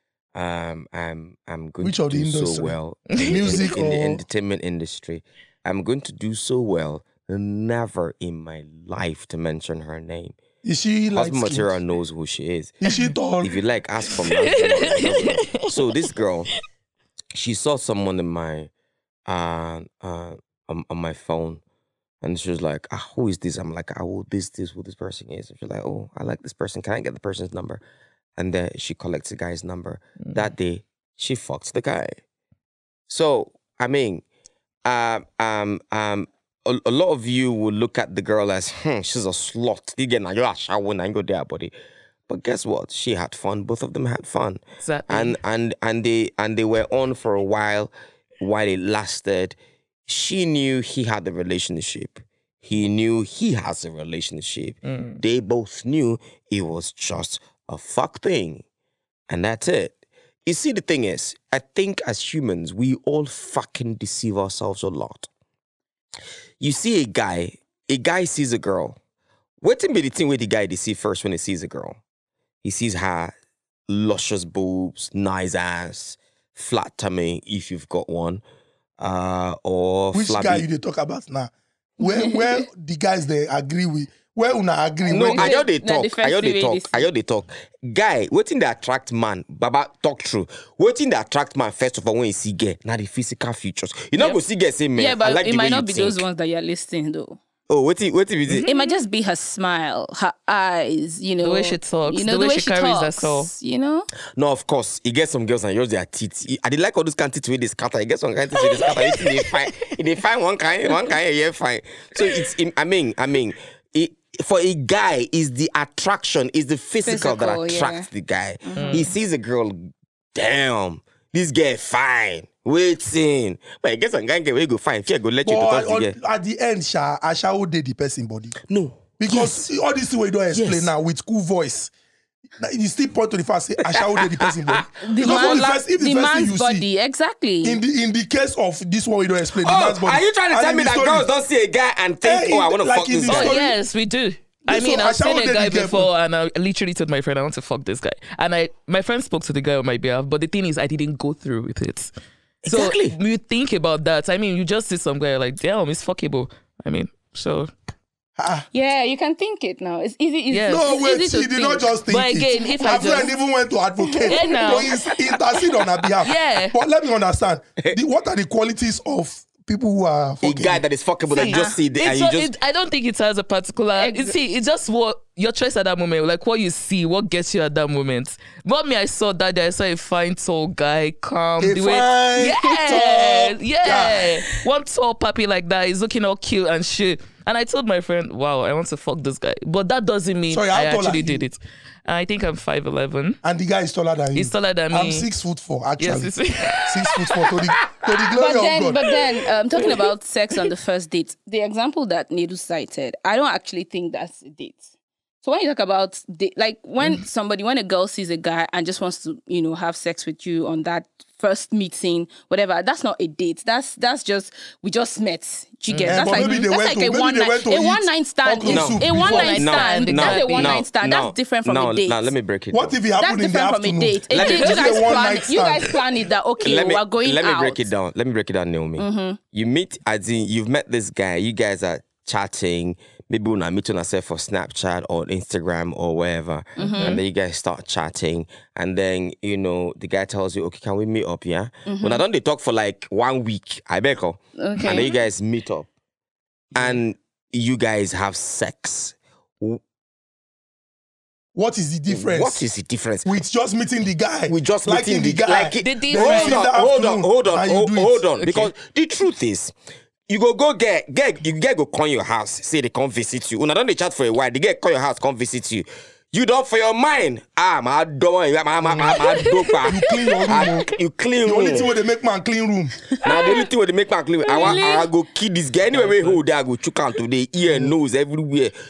Um, I'm I'm going Which to of the do so industry? well in- Music in, the or- entertainment industry. I'm going to do so well. Never in my life to mention her name. Is she like? Husband material knows who she is. Is she tall? if you like, ask from that. so this girl, she saw someone in my uh, uh on, on my phone, and she was like, ah, "Who is this?" I'm like, "I will this this who this person is." And she's like, "Oh, I like this person. Can I get the person's number?" And then she collects the guy's number. That day, she fucks the guy. So I mean, um, um, um. A, a lot of you will look at the girl as, hmm, she's a slut. You get now, you're a shower, now you go there, buddy. But guess what? She had fun. Both of them had fun. Exactly. And and and they and they were on for a while while it lasted. She knew he had a relationship. He knew he has a relationship. They both knew it was just a fuck thing. And that's it. You see, the thing is, I think as humans, we all fucking deceive ourselves a lot. You see a guy, a guy sees a girl. What be the thing with the guy they see first when he sees a girl? He sees her luscious boobs, nice ass, flat tummy if you've got one, uh, or Which flabby. guy you dey talk about now? Where where the guys they agree with? Where una agree? no, Where- I just they Na the talk. I first just they way talk. they I just they talk. Guy, waiting they attract man. Baba, talk true. Waiting they attract man first of all when you see gay. Now the physical features. You not Yep. go see gay say man. yeah, but I like it the way might you not be think. those Mm-hmm. ones that you're listening though. Oh, waiting, waiting, waiting. It might just be her smile, her eyes, you know, way she talks, the way she carries herself. You know, No, of course. You get some girls and yours their teeth. He- I did like all those kind of teeth with this scatter. You get some kind of teeth with this scatter. You think they fine. If They fine one kind, one kind, yeah, fine. So it's. I mean, I mean, it, for a guy, is the attraction, is the physical, Physical, that yeah. Mm-hmm. attracts the guy. He sees a girl, damn, this guy fine. Waiting, but I guess some guy get where you go fine. Fear go let you to But talk to on, the girl. at the end, Sha, Ashawo did the person body. No, Because all this thing we don't explain Yes. now with cool voice. na- You still point to the fact say Ashawo did the person body. the, because man, on la- first- if the first thing man's you body, See, exactly. in the in the case of this one we don't explain, the man's oh, body. are you trying to and tell in me the that story- girls don't see a guy and Eh, think, in oh, I the- want to like fuck in this the guy? story- Yes, we do. Yeah, I so mean, I've Asha, seen what a did guy you get before, and I literally told my friend I want to fuck this guy, and I my friend spoke to the guy on my behalf, but the thing is, I didn't go through with it. So Exactly. you think about that. I mean, you just see some guy you're like, damn, it's fuckable. I mean, so yeah, you can think it now. It's easy. It's, Yes. it's Ah, No, wait, easy she to did think. not just think But again, it. if her I friend just- even went to advocate Yeah, now. to ins- intercede on her behalf. Yeah. But let me understand. The, what are the qualities of people who are A fucking? guy that is fuckable that you just see there and It's you not- just it- I don't think it has a particular. Ex- It, see, it's just what your choice at that moment, like what you see, what gets you at that moment. But me, I saw that. day, I saw a fine, tall guy, calm. A fine, yeah, tall yeah. One tall puppy like that is looking all cute and shit. And I told my friend, "Wow, I want to fuck this guy," but that doesn't mean Sorry, how I tall are actually you? did it. I think I'm five eleven. and the guy is taller than you. He's taller than I'm me. six foot four, actually. Yes, it's- six foot four to the, to the glory But then, of God. but then, um, talking about sex on the first date, the example that Nedu cited, I don't actually think that's a date. So when you talk about date, like Mm. when somebody, when a girl sees a guy and just wants to, you know, have sex with you on that first meeting, whatever, that's not a date. That's that's just we just met. You get Mm. Eh, that's but like maybe they that's went to- like a maybe one they went night to a eat one night stand. okra is- soup A before one night they- No, stand. no, That's a no, one night stand. That's different from no, a date. No, let me break it. what down. if it happened That's in the different from afternoon? a date. A Let me- date, this you is a guys one plan. night You stand. guys plan it that okay, let me, we're going let me out. Mm-hmm. break it down. Let me break it down, Naomi. You meet as in you've met this guy. You guys are chatting. Maybe when I meet on ourselves for Snapchat or Instagram or wherever, Mm-hmm. and then you guys start chatting, and then you know the guy tells you, "Okay, can we meet up?" Yeah. When I done they talk for like one week, I beg her. Mm-hmm. Okay. and then you guys meet up, and you guys have sex. What is the difference? Mm, What is the difference? with just meeting the guy? we just liking meeting the guy. Like, The it- difference- hold on, Meeting hold the on, hold on, afternoon, and you hold, do it. hold on. Okay. Because the truth is, you go go get get you get go call your house. Say they come visit you. Una don't dey chat for a while. They get call your house, come visit you. You don't for your mind. Ah, my door, my my my my dopa. You clean your room, oh. You clean the only room. thing where they make man clean room. Now Ah. the only thing where they make my clean. I want I go kill this guy. Anyway, we hold there, I go chook am today. Ear, Mm. nose, everywhere.